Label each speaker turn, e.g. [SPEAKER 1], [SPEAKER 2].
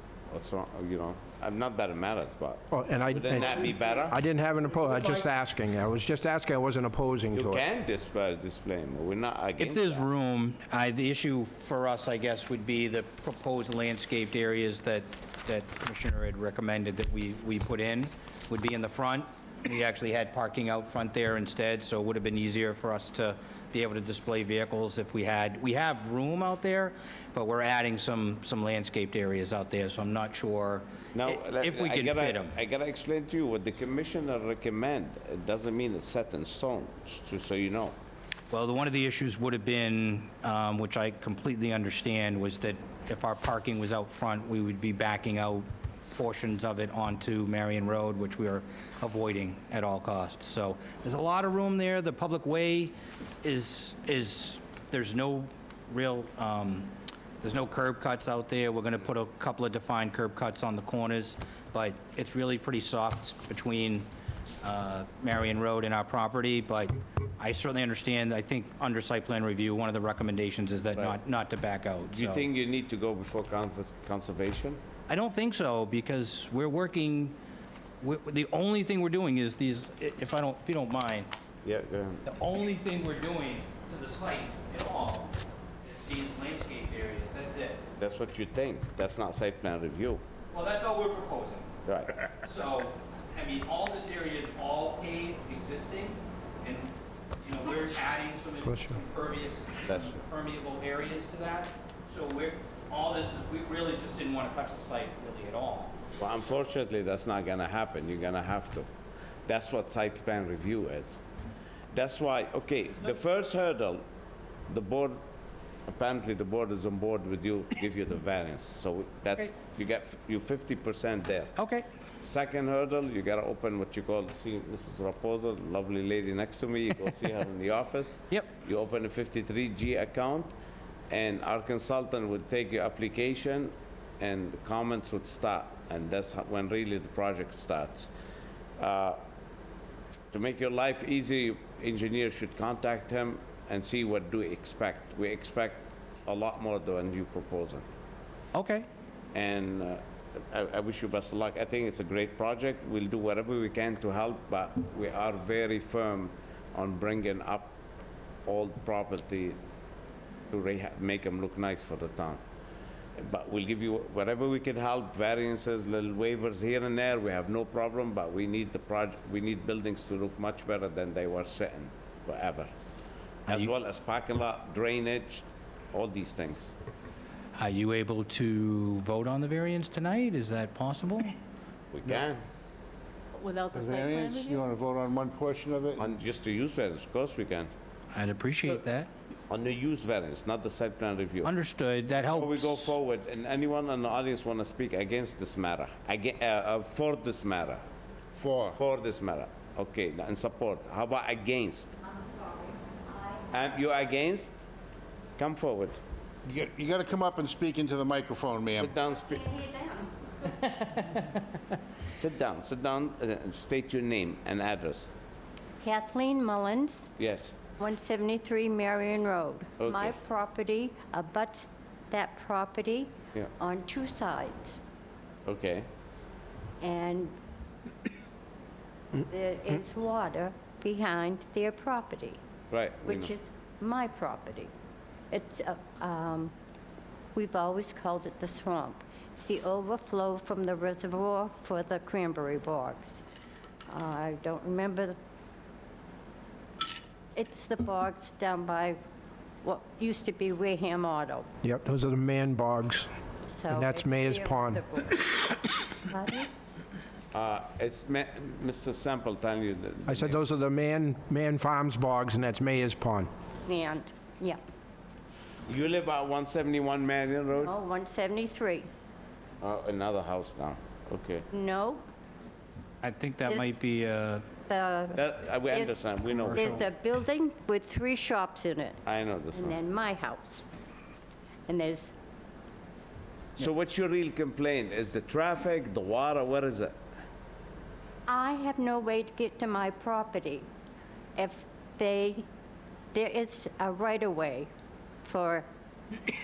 [SPEAKER 1] What's wrong, you know, I'm not that it matters, but
[SPEAKER 2] Well, And I,
[SPEAKER 1] wouldn't that be better?
[SPEAKER 2] Oh, I didn't have an opposed, I was just asking, I was just asking, I wasn't opposing
[SPEAKER 1] You
[SPEAKER 2] to it.
[SPEAKER 1] can display, display them, we're not
[SPEAKER 3] If
[SPEAKER 1] against
[SPEAKER 3] there's
[SPEAKER 1] that.
[SPEAKER 3] room, I, the issue for us, I guess, would be the proposed landscaped areas that, that Commissioner had recommended that we, we put in, would be in the front. We actually had parking out front there instead, so it would have been easier for us to be able to display vehicles if we had, we have room out there, but we're adding some, some landscaped areas out there, so I'm not sure
[SPEAKER 1] Now,
[SPEAKER 3] i-
[SPEAKER 1] let-
[SPEAKER 3] if we
[SPEAKER 1] I
[SPEAKER 3] can
[SPEAKER 1] gotta-
[SPEAKER 3] fit them.
[SPEAKER 1] I gotta explain to you, what the commissioner recommend, it doesn't mean it's set in stone, just to- so you know.
[SPEAKER 3] Well, the- one of the issues would have been, um, which I completely understand, was that if our parking was out front, we would be backing out portions of it onto Marion Road, which we are avoiding at all costs. So there's a lot of room there. The public way is, is, there's no real, um, there's no curb cuts out there. We're going to put a couple of defined curb cuts on the corners, but it's really pretty soft between uh, Marion Road and our property, but I certainly understand, I think, under site plan review, one of the recommendations is that not, not to back out,
[SPEAKER 1] Do you
[SPEAKER 3] so-
[SPEAKER 1] think you need to go before con- conservation?
[SPEAKER 3] I don't think so, because we're working, we- the only thing we're doing is these, i- if I don't, if you don't mind,
[SPEAKER 1] Yeah, go ahead.
[SPEAKER 3] the only thing we're doing to the site at all is these landscape areas, that's it.
[SPEAKER 1] That's what you think, that's not site plan review,
[SPEAKER 3] Well, that's all we're proposing.
[SPEAKER 1] right?
[SPEAKER 3] So, I mean, all this area is all paved, existing, and, you know, we're adding some impervious,
[SPEAKER 1] That's-
[SPEAKER 3] permeable areas to that. So we're, all this, is we really just didn't want to touch the site really at all.
[SPEAKER 1] Well, unfortunately, that's not gonna happen, you're gonna have to. That's what site plan review is. That's why, okay, the first hurdle, the board, apparently the board is on board with you, give you the variance, so that's, you get, you 50% there.
[SPEAKER 3] Okay.
[SPEAKER 1] Second hurdle, you gotta open what you call, see Mrs. Raposo, lovely lady next to me, you go see her in the office.
[SPEAKER 3] Yep.
[SPEAKER 1] You open a 53G account, and our consultant would take your application, and the comments would start, and that's how- when really the project starts. Uh, To make your life easy, engineer should contact him and see what do we expect. We expect a lot more than you proposing
[SPEAKER 3] Okay.
[SPEAKER 1] and uh, I, I wish you best of luck. I think it's a great project. We'll do whatever we can to help, but we are very firm on bringing up old property to reha- make them look nice for the town. But we'll give you whatever we can help, variances, little waivers here and there. We have no problem, but we need the project, we need buildings to look much better than they were sitting forever. As well as parking lot, drainage, all these things.
[SPEAKER 3] Are you able to vote on the variance tonight? Is that possible?
[SPEAKER 1] We can.
[SPEAKER 4] Without the site plan
[SPEAKER 5] variance, you
[SPEAKER 4] review?
[SPEAKER 5] want to vote on one portion of it?
[SPEAKER 1] On just the use variance, of course we can.
[SPEAKER 3] I'd appreciate that.
[SPEAKER 1] On the use variance, not the site plan review.
[SPEAKER 3] Understood, that helps.
[SPEAKER 1] Before we go forward, and anyone in the audience want to speak against this matter, aga- uh, uh, for this matter,
[SPEAKER 5] Four.
[SPEAKER 1] for this matter, okay, and support, how about against? I'm sorry, You're against? Come forward,
[SPEAKER 5] You got to come up and speak into the microphone, ma'am.
[SPEAKER 1] sit down, speak. Sit down, sit down, uh, and state your name and address,
[SPEAKER 4] Kathleen Mullins,
[SPEAKER 1] yes.
[SPEAKER 4] 173 Marion Road. My
[SPEAKER 1] Okay.
[SPEAKER 4] property abuts that property
[SPEAKER 1] Yeah.
[SPEAKER 4] on two sides,
[SPEAKER 1] Okay,
[SPEAKER 4] and there is water behind their property,
[SPEAKER 1] right. we
[SPEAKER 4] which
[SPEAKER 1] know.
[SPEAKER 4] is my property. It's, a- um, we've always called it the swamp. It's the overflow from the reservoir for the cranberry bogs. I don't remember the It's the bogs down by what used to be Wareham Auto,
[SPEAKER 2] Yep, those are the man bogs.
[SPEAKER 4] so...
[SPEAKER 2] And that's
[SPEAKER 4] it's
[SPEAKER 2] Mayor's
[SPEAKER 4] their
[SPEAKER 2] Pond.
[SPEAKER 4] reservoir. Pardon?
[SPEAKER 1] Uh, It's Ma- Mr. Sample telling you that.
[SPEAKER 2] I said those are the man, man farms bogs, and that's Mayor's Pond.
[SPEAKER 4] And, yeah,
[SPEAKER 1] You live at 171 Marion Road?
[SPEAKER 4] oh, 173.
[SPEAKER 1] Oh, another house now, okay.
[SPEAKER 4] No,
[SPEAKER 3] I think that
[SPEAKER 4] Yes.
[SPEAKER 3] might be, uh,
[SPEAKER 4] the,
[SPEAKER 1] That, uh, we
[SPEAKER 4] If-
[SPEAKER 1] understand, we know,
[SPEAKER 4] there's a building with three shops in it,
[SPEAKER 1] I know this
[SPEAKER 4] and
[SPEAKER 1] one.
[SPEAKER 4] then my house. And there's,
[SPEAKER 1] So what's your real complaint? Is the traffic, the water, what is it?
[SPEAKER 4] I have no way to get to my property. If they, there is a right-of-way for